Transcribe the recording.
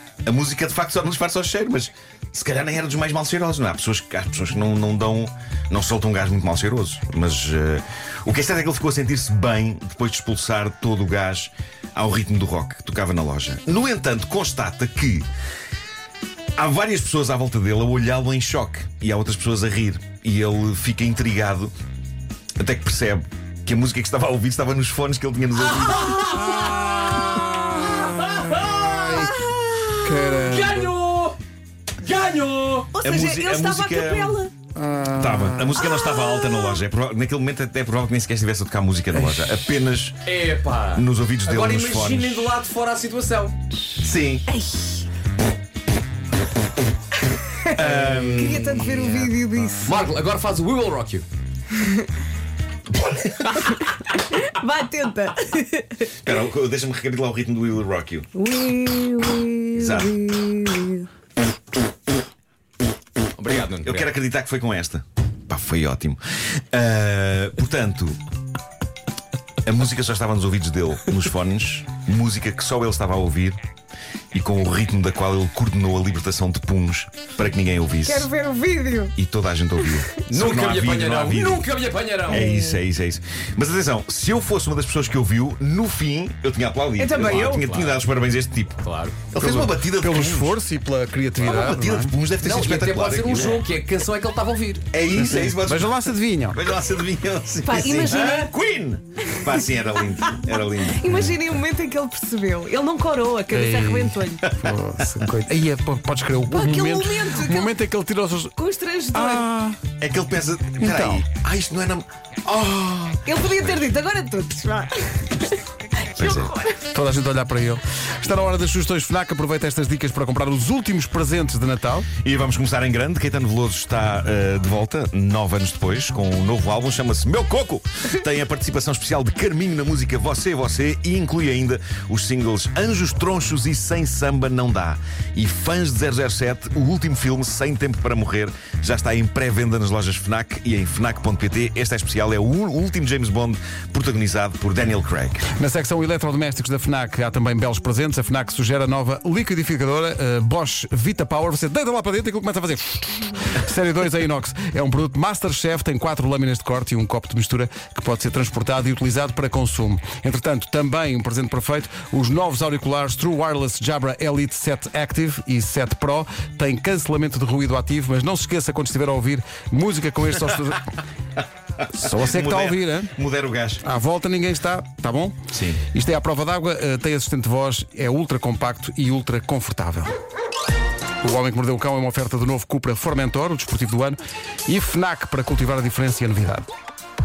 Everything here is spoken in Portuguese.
A música de facto só nos faz só cheiro, mas se calhar nem era dos mais mal cheirosos, não é? Há pessoas que, há pessoas que não, não dão, não soltam gás muito mal cheiroso. Mas eh, o que é certo é que ele ficou a sentir-se bem depois de expulsar todo o gás ao ritmo do rock que tocava na loja. No entanto, constata que Há várias pessoas à volta dele a olhá-lo em choque e há outras pessoas a rir. E ele fica intrigado até que percebe que a música que estava a ouvir estava nos fones que ele tinha nos ouvidos. Caramba. Ganhou! Ganhou! Ou a seja, musi- ele a estava música- é um à capela. Estava. A música não estava alta na loja. É prova- Naquele momento até é provável que nem sequer estivesse a tocar música na loja. Apenas Epá! nos ouvidos dele, Agora nos imaginem fones. do lado de fora a situação. Sim. Queria tanto ver o vídeo disso. Marco, agora faz o We Will Rock You. Vá, tenta. Espera, eu- deixa-me recapitular o ritmo do Will Rock You. Ui, ui, Exato. ui. Obrigado, Nuno. Eu quero acreditar que foi com esta. Pá, foi ótimo. Ah, portanto, a música só estava nos ouvidos dele, nos fones, música que só ele estava a ouvir e com o ritmo da qual ele coordenou a libertação de puns para que ninguém ouvisse. Quero ver o vídeo. E toda a gente ouviu. Só que Nunca não há me vídeo, não há apanharão! vídeo. Nunca me apanharão! É isso, é isso, é isso. Mas atenção, se eu fosse uma das pessoas que ouviu, no fim eu tinha aplaudido. Eu também, eu. tinha, tinha dado os parabéns a este tipo. Claro. Ele fez uma batida de Pelo puns. esforço e pela criatividade. Uma batida não é? de puns deve ter Não, sido e até espetacular. pode ser um aquilo. jogo, que é a canção é que ele estava a ouvir. É isso, é isso. mas- Veja lá se adivinham. Veja lá se adivinham. Sim, Pá, sim. imagina- Ah, Queen! Pá, sim, era lindo. Era lindo. Imaginem o momento em que ele percebeu. Ele não corou, a Ei. cabeça arrebentou-lhe. Nossa, coisa. Aí é, pô, podes crer o aquele momento. momento, o aquele- momento é que ele tirou os. Constrangedor. Ah, É que ele pensa. Peraí. Então. Ah, isto não é na. Oh! Ele podia ter dito, agora todos. Vá. Pois é. Toda a gente a olhar para ele. Está na hora das sugestões FNAC. Aproveita estas dicas para comprar os últimos presentes de Natal. E vamos começar em grande. Caetano Veloso está eh, de volta, nove anos depois, com um novo álbum, chama-se Meu Coco. Tem a participação especial de Carminho na música Você, Você e inclui ainda os singles Anjos Tronchos e Sem Samba Não Dá. E fãs de 007, o último filme, Sem Tempo para Morrer, já está em pré-venda nas lojas Fnac e em Fnac.pt. Este é especial, é o ú- último James Bond protagonizado por Daniel Craig. Na secção eletrodomésticos da FNAC há também belos presentes. A FNAC sugere a nova liquidificadora eh, Bosch Vita Power. Você deita lá para dentro e aquilo começa a fazer. Série 2 é inox. É um produto Masterchef, tem quatro lâminas de corte e um copo de mistura que pode ser transportado e utilizado para consumo. Entretanto, também um presente perfeito, os novos auriculares True Wireless Jabra Elite 7 Active e 7 Pro têm cancelamento de ruído ativo, mas não se esqueça quando estiver a ouvir música com estes... aos- Só você é que está a Mudar- ouvir, hein? Mudar o gás. À volta ninguém está, está bom? Sim. Isto é à prova d'água, eh, tem assistente de voz, é ultra compacto e ultra confortável. O Homem que Mordeu o Cão é uma oferta do novo Cupra Formentor, o desportivo do ano, e FNAC para cultivar a diferença e a novidade.